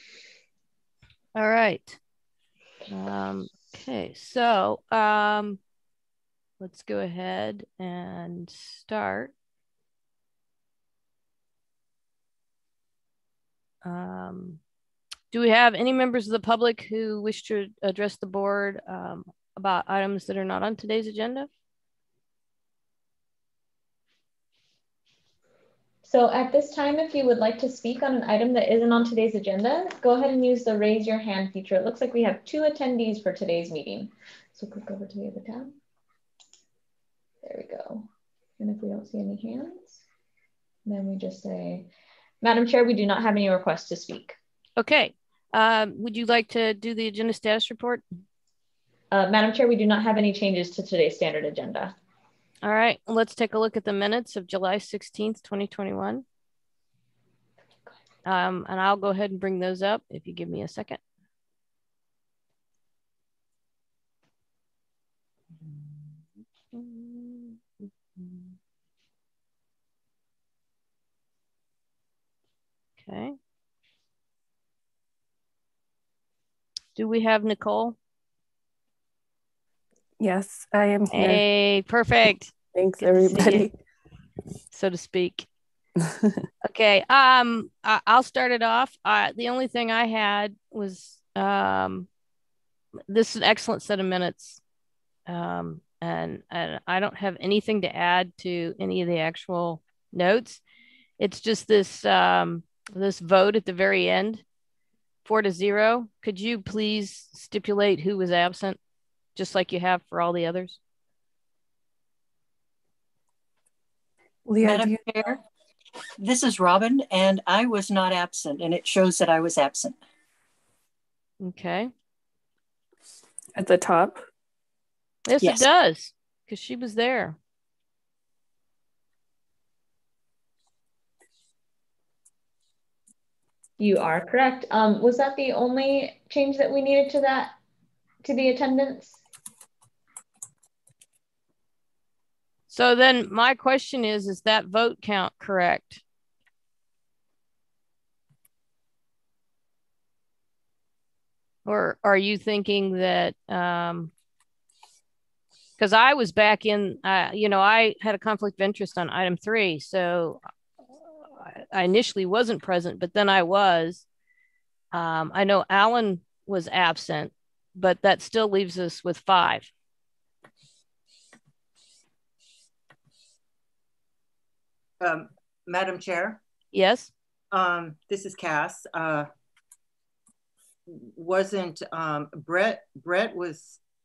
all right. Um, okay, so um, let's go ahead and start. Um, do we have any members of the public who wish to address the board um, about items that are not on today's agenda? So at this time, if you would like to speak on an item that isn't on today's agenda, go ahead and use the raise your hand feature. It looks like we have two attendees for today's meeting. So click over to the other tab. There we go. And if we don't see any hands, then we just say, Madam Chair, we do not have any requests to speak. Okay. Um, would you like to do the agenda status report? Uh, Madam Chair, we do not have any changes to today's standard agenda. All right, let's take a look at the minutes of July 16th, 2021. Um, and I'll go ahead and bring those up if you give me a second. Okay. Do we have Nicole? Yes, I am here. Hey, perfect. Thanks, Good everybody. So to speak. Okay. Um, I- I'll start it off. Uh, the only thing I had was um, this is an excellent set of minutes. Um, and and I don't have anything to add to any of the actual notes. It's just this um this vote at the very end, four to zero. Could you please stipulate who was absent, just like you have for all the others? Leah, Madam you, Chair, this is Robin, and I was not absent, and it shows that I was absent. Okay. at the top? Yes, Yes. it does, because she was there. You are correct. Um, was that the only change that we needed to that, to the attendance? So then my question is, is that vote count correct? Or are you thinking that, um, because I was back in, uh, you know, I had a conflict of interest on item three, so I- initially wasn't present, but then I was. Um, I know Alan was absent, but that still leaves us with five. Um, Madam Chair, Yes? um, this is Cass. Uh, wasn't, um, Brett, Brett was